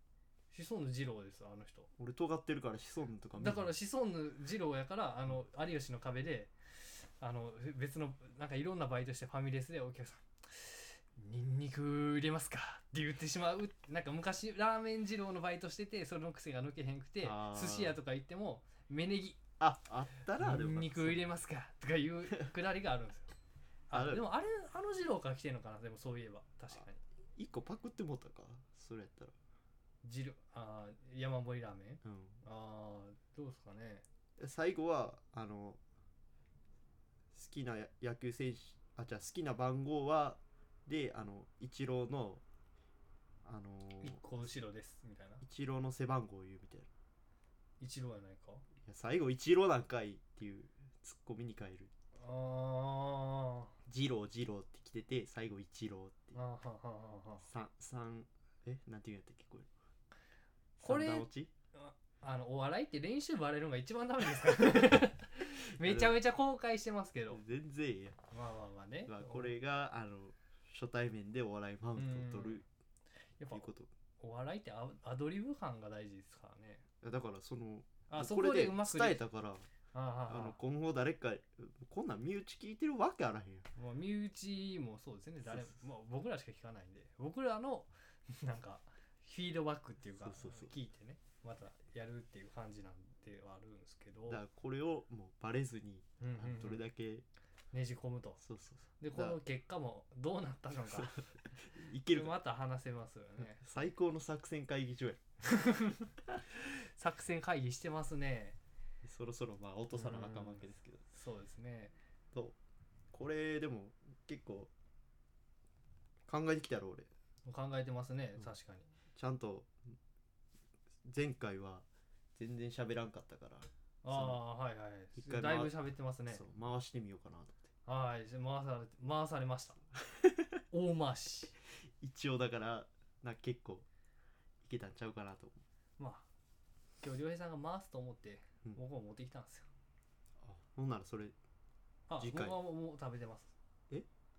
シソンヌ二郎ですあの人俺尖ってるから子孫とか見なだいからシソンヌ二郎やからあの有吉の壁であの別のなんかいろんなバイトしてファミレスでお客さん「ニンニク入れますか?」って言ってしまうなんか昔ラーメン二郎のバイトしててその癖が抜けへんくてあー寿司屋とか行っても「芽ネギああったらニンニク入れれますか?」とかいう くだりがあるんですよあででももあれあの二郎から来てんのかなでもそういえば確かに一個パクってもうたかそれやったら二郎あー山盛りラーメうンんああどうですかね最後はあの好きなや野球選手あじゃあ好きな番号はであのイチローのあの一個後ろですみたいなイチローの背番号を言うみたいない一郎やないかや最後イチローなんかいっていうツッコミに変えるあジロージローって来てて最後イチローってあはははは三三えなんていうんやったっけこれこれ三段落ちあのお笑いって練習バレるのが一番ダメです からめちゃめちゃ後悔してますけど全然ええやんまあまあまあね、まあこれがあの初対面でお笑いマウントを取るやっとぱいうことお笑いってアアドリブ感が大事ですからねいやだからそのあそここれででう伝まくでえきたからああのああ今後誰かこんなん身内聞いてるわけあらへんやんあもう身内もそうですね誰もそうもう僕らしか聞かないんで僕らの なんかフィードバックっていうかそうそうそう聞いてねまたやるっていう感じなんではあるんですけどだからこれをもうバレずにうんうんうんあのどれだけねじ込むとそうそうでこだの結果もどうなったのかそういけるかまた話せますよ ね最高の作戦会議所や作戦会議してますねそろそろまあ落とさなあかんわけですけどそうですねそうこれでも結構考えてきたろ俺考えてますねうん確かにちゃんと前回は全然喋らんかったから、ああはいはい一回だ回いぶ喋ってますねそう回してみようかなと思ってはい回され回され ました大回し一応だからな結構いけたんちゃうかなと思うまあ今日良平さんが回すと思ってうん僕も持ってきたんですよあほんならそれあ次僕は回もうもう食べてますえ